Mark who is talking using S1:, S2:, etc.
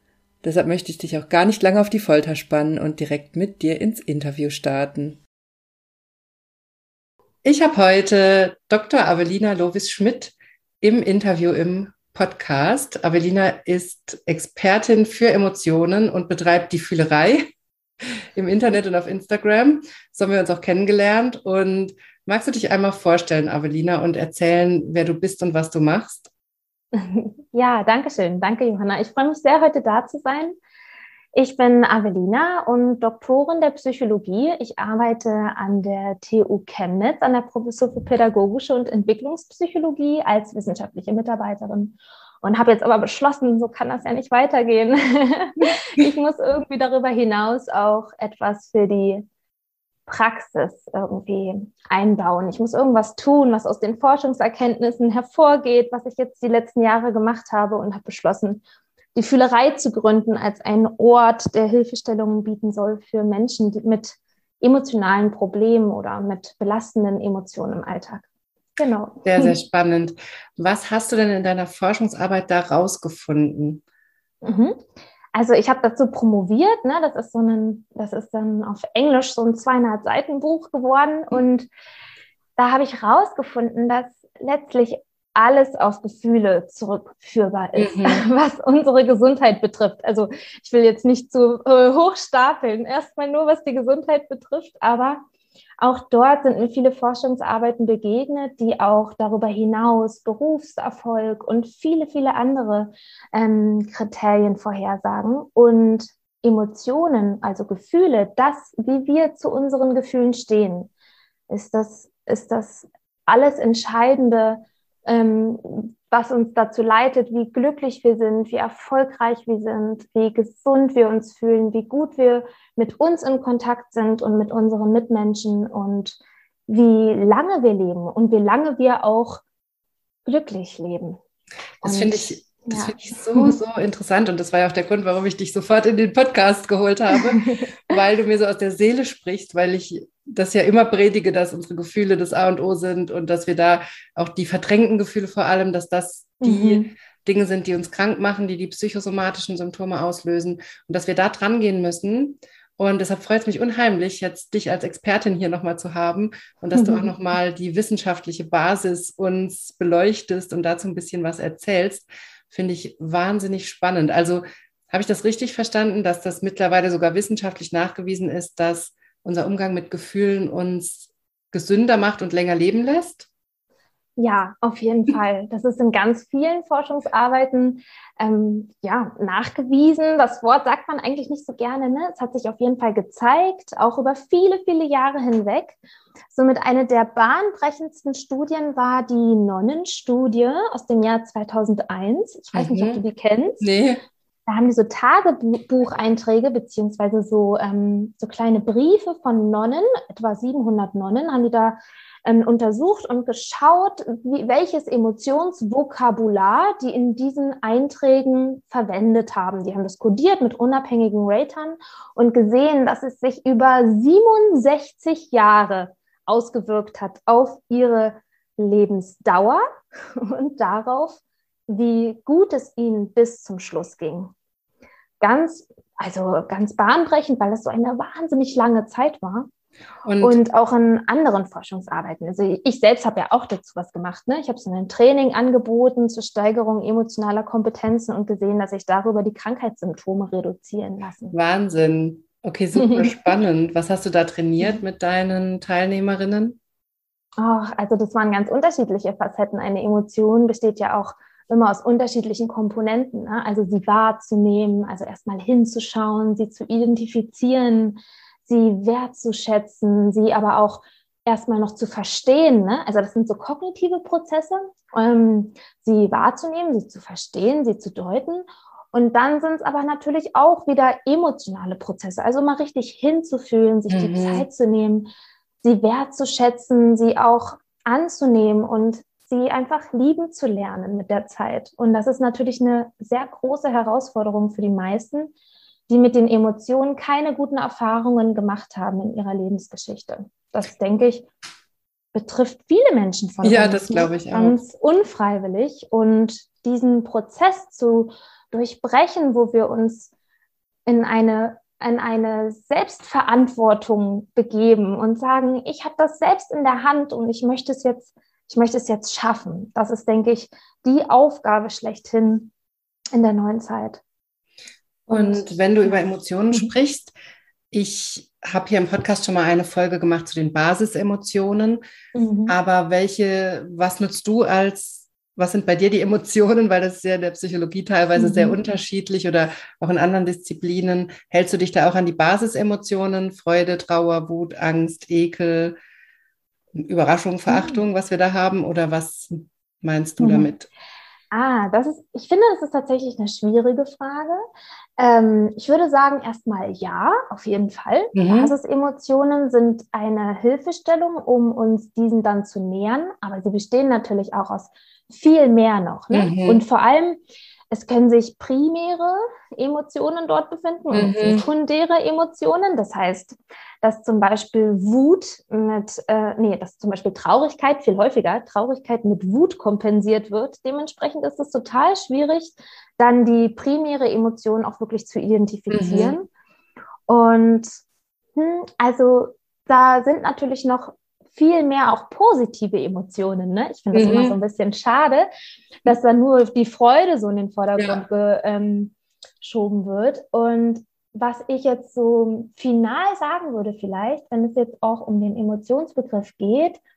S1: deshalb möchte ich dich auch gar nicht lange auf die Folter spannen und direkt mit dir ins Interview starten. Ich habe heute Dr. Avelina Lovis-Schmidt im Interview im Podcast. Avelina ist Expertin für Emotionen und betreibt die Fühlerei im Internet und auf Instagram. So haben wir uns auch kennengelernt. Und magst du dich einmal vorstellen, Avelina, und erzählen, wer du bist und was du machst?
S2: Ja, danke schön. Danke, Johanna. Ich freue mich sehr, heute da zu sein. Ich bin Avelina und Doktorin der Psychologie. Ich arbeite an der TU Chemnitz, an der Professur für Pädagogische und Entwicklungspsychologie als wissenschaftliche Mitarbeiterin und habe jetzt aber beschlossen, so kann das ja nicht weitergehen. ich muss irgendwie darüber hinaus auch etwas für die Praxis irgendwie einbauen. Ich muss irgendwas tun, was aus den Forschungserkenntnissen hervorgeht, was ich jetzt die letzten Jahre gemacht habe und habe beschlossen, die Fühlerei zu gründen als einen Ort, der Hilfestellungen bieten soll für Menschen mit emotionalen Problemen oder mit belastenden Emotionen im Alltag.
S1: Genau. Sehr, sehr spannend. Was hast du denn in deiner Forschungsarbeit da rausgefunden?
S2: Mhm. Also ich habe dazu promoviert, ne? das ist so ein, das ist dann auf Englisch so ein 200 Seiten Buch geworden und da habe ich rausgefunden, dass letztlich alles auf Gefühle zurückführbar ist, mhm. was unsere Gesundheit betrifft. Also ich will jetzt nicht zu äh, hoch stapeln, erstmal nur was die Gesundheit betrifft, aber auch dort sind mir viele Forschungsarbeiten begegnet, die auch darüber hinaus Berufserfolg und viele, viele andere ähm, Kriterien vorhersagen. Und Emotionen, also Gefühle, das, wie wir zu unseren Gefühlen stehen, ist das, ist das alles Entscheidende ähm, was uns dazu leitet, wie glücklich wir sind, wie erfolgreich wir sind, wie gesund wir uns fühlen, wie gut wir mit uns in Kontakt sind und mit unseren Mitmenschen und wie lange wir leben und wie lange wir auch glücklich leben.
S1: Das finde ich das ja. finde ich so, so interessant und das war ja auch der Grund, warum ich dich sofort in den Podcast geholt habe, weil du mir so aus der Seele sprichst, weil ich das ja immer predige, dass unsere Gefühle das A und O sind und dass wir da auch die verdrängten Gefühle vor allem, dass das die mhm. Dinge sind, die uns krank machen, die die psychosomatischen Symptome auslösen und dass wir da dran gehen müssen Und deshalb freut es mich unheimlich, jetzt dich als Expertin hier nochmal zu haben und dass du auch nochmal die wissenschaftliche Basis uns beleuchtest und dazu ein bisschen was erzählst. Finde ich wahnsinnig spannend. Also habe ich das richtig verstanden, dass das mittlerweile sogar wissenschaftlich nachgewiesen ist, dass unser Umgang mit Gefühlen uns gesünder macht und länger leben lässt?
S2: Ja, auf jeden Fall. Das ist in ganz vielen Forschungsarbeiten ähm, ja, nachgewiesen. Das Wort sagt man eigentlich nicht so gerne. Ne? Es hat sich auf jeden Fall gezeigt, auch über viele, viele Jahre hinweg. Somit eine der bahnbrechendsten Studien war die Nonnenstudie aus dem Jahr 2001. Ich weiß mhm. nicht, ob du die kennst. Nee. Da haben die so Tagebucheinträge beziehungsweise so, ähm, so kleine Briefe von Nonnen, etwa 700 Nonnen, haben die da ähm, untersucht und geschaut, wie, welches Emotionsvokabular die in diesen Einträgen verwendet haben. Die haben das kodiert mit unabhängigen Ratern und gesehen, dass es sich über 67 Jahre ausgewirkt hat auf ihre Lebensdauer und darauf, wie gut es ihnen bis zum Schluss ging. Ganz, also ganz bahnbrechend, weil es so eine wahnsinnig lange Zeit war. Und, und, auch in anderen Forschungsarbeiten. Also ich selbst habe ja auch dazu was gemacht. Ne? Ich habe so ein Training angeboten zur Steigerung emotionaler Kompetenzen und gesehen, dass sich darüber die Krankheitssymptome reduzieren lassen.
S1: Wahnsinn. Okay, super spannend. Was hast du da trainiert mit deinen Teilnehmerinnen?
S2: Oh, also das waren ganz unterschiedliche Facetten. Eine Emotion besteht ja auch immer aus unterschiedlichen Komponenten. Ne? Also sie wahrzunehmen, also erstmal hinzuschauen, sie zu identifizieren, sie wertzuschätzen, sie aber auch erstmal noch zu verstehen. Ne? Also das sind so kognitive Prozesse, ähm, sie wahrzunehmen, sie zu verstehen, sie zu deuten. Und dann sind es aber natürlich auch wieder emotionale Prozesse. Also mal richtig hinzufühlen, sich mhm. die Zeit zu nehmen, sie wertzuschätzen, sie auch anzunehmen und sie einfach lieben zu lernen mit der Zeit. Und das ist natürlich eine sehr große Herausforderung für die meisten, die mit den Emotionen keine guten Erfahrungen gemacht haben in ihrer Lebensgeschichte. Das, denke ich, betrifft viele Menschen von
S1: ja, uns. Ja, das glaube ich
S2: auch. Ganz unfreiwillig. Und diesen Prozess zu durchbrechen, wo wir uns in eine, in eine Selbstverantwortung begeben und sagen, ich habe das selbst in der Hand und ich möchte es jetzt, ich möchte es jetzt schaffen. Das ist, denke ich, die Aufgabe schlechthin in der neuen Zeit.
S1: Und wenn du über Emotionen mhm. sprichst, ich habe hier im Podcast schon mal eine Folge gemacht zu den Basisemotionen. Mhm. Aber welche, was nutzt du als, was sind bei dir die Emotionen? Weil das ist ja in der Psychologie teilweise mhm. sehr unterschiedlich oder auch in anderen Disziplinen. Hältst du dich da auch an die Basisemotionen? Freude, Trauer, Wut, Angst, Ekel, Überraschung. Verachtung, was wir da haben? Oder was meinst du mhm. damit?
S2: Ah, das ist, ich finde, das ist tatsächlich eine schwierige Frage. Ähm, ich würde sagen, erstmal ja, auf jeden Fall. Mhm. Basisemotionen sind eine Hilfestellung, um uns diesen dann zu nähern, aber sie bestehen natürlich auch aus viel mehr noch. Ne? Mhm. Und vor allem, es können sich primäre Emotionen dort befinden und mhm. sekundäre Emotionen. Das heißt, dass zum Beispiel Wut mit, äh, nee, dass zum Beispiel Traurigkeit viel häufiger, Traurigkeit mit Wut kompensiert wird. Dementsprechend ist es total schwierig, dann die primäre Emotion auch wirklich zu identifizieren. Mhm. Und hm, also da sind natürlich noch viel mehr auch positive Emotionen. Ne? Ich finde das mhm. immer so ein bisschen schade, dass da nur die Freude so in den Vordergrund ja. geschoben ähm, wird. Und was ich jetzt so final sagen würde, vielleicht, wenn es jetzt auch um den Emotionsbegriff geht,